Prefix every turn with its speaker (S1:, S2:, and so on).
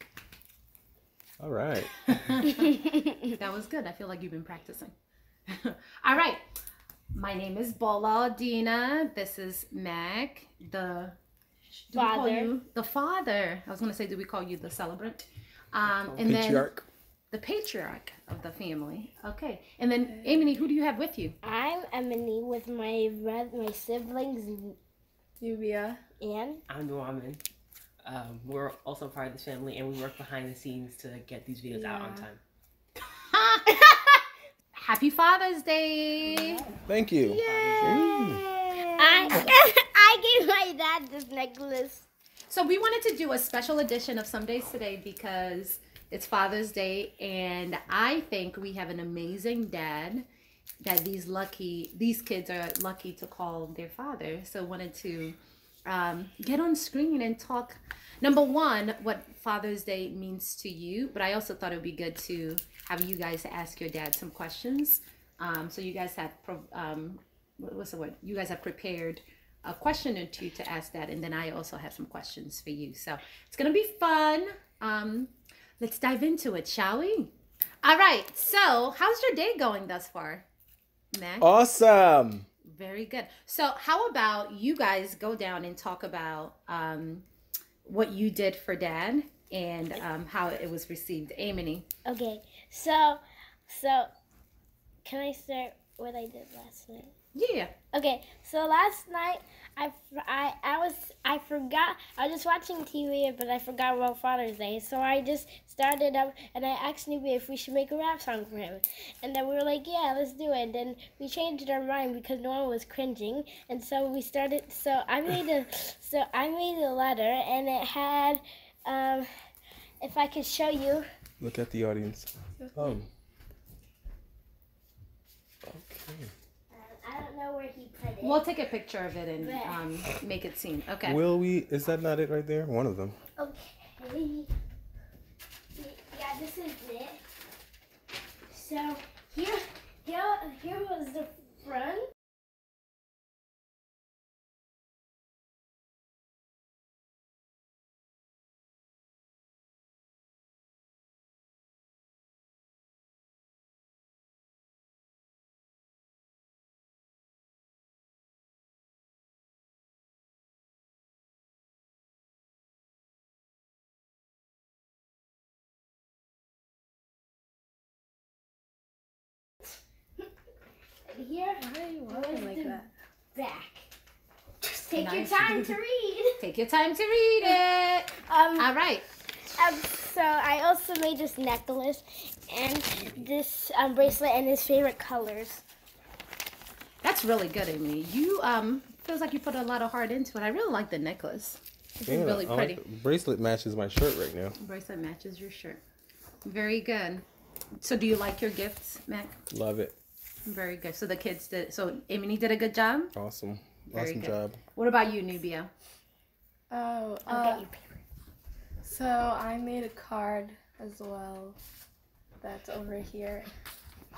S1: All right.
S2: that was good. I feel like you've been practicing. All right. My name is Bola Dina. This is Mac, the do we call
S3: Father.
S2: you the father. I was gonna say, do we call you the celebrant? Um, and then
S1: Patriarch.
S2: The patriarch of the family. Okay. And then Amy, who do you have with you?
S3: I'm Emily with my my siblings,
S4: Nubia.
S3: and
S5: I'm Nuamin. Um, we're also part of this family, and we work behind the scenes to get these videos out on time.
S2: Happy Father's Day!
S1: Thank you. Yay.
S3: I I gave my dad this necklace.
S2: So we wanted to do a special edition of Some Days Today because it's Father's Day, and I think we have an amazing dad that these lucky these kids are lucky to call their father. So wanted to um, get on screen and talk. Number one, what Father's Day means to you, but I also thought it would be good to have you guys ask your dad some questions. Um, so you guys have um, what- what's the word? You guys have prepared a question or two to ask that, and then I also have some questions for you. So it's gonna be fun. Um, let's dive into it, shall we? All right. So how's your day going thus far, Mac?
S1: Awesome.
S2: Very good. So how about you guys go down and talk about um, what you did for Dad and um, how it was received, Amity.
S3: Okay, so so can I start what I did last night?
S2: Yeah.
S3: Okay, so last night I, I, I was I forgot I was just watching TV but I forgot about Father's Day so I just started up and I asked Nubia if we should make a rap song for him and then we were like yeah let's do it and then we changed our mind because no one was cringing and so we started so I made a so I made a letter and it had um if I could show you
S1: Look at the audience. Oh. Okay.
S3: I don't know where he put it
S2: We'll take a picture of it and um, make it seen. Okay.
S1: Will we? Is that not it right there? One of them.
S3: Okay. Yeah, this is it. So here, here, here was the front. Here
S4: Why are you walking like that?
S3: back. Take
S2: Nice.
S3: your time to read.
S2: Take your time to read it.
S3: Um,
S2: All right.
S3: um, so I also made this necklace and this um, bracelet and his favorite colors.
S2: That's really good, Amy. You um feels like you put a lot of heart into it. I really like the necklace. This is really
S1: I like
S2: pretty.
S1: the bracelet matches my shirt right now.
S2: Bracelet matches your shirt. Very good. So do you like your gifts, Mac?
S1: Love it.
S2: Very good. So the kids did so Amy did a good job.
S1: Awesome.
S2: Very
S1: awesome
S2: good.
S1: job.
S2: What about you, Nubia?
S4: Oh,
S3: I'll
S4: uh,
S3: get you paper.
S4: so I made a card as well. That's over here.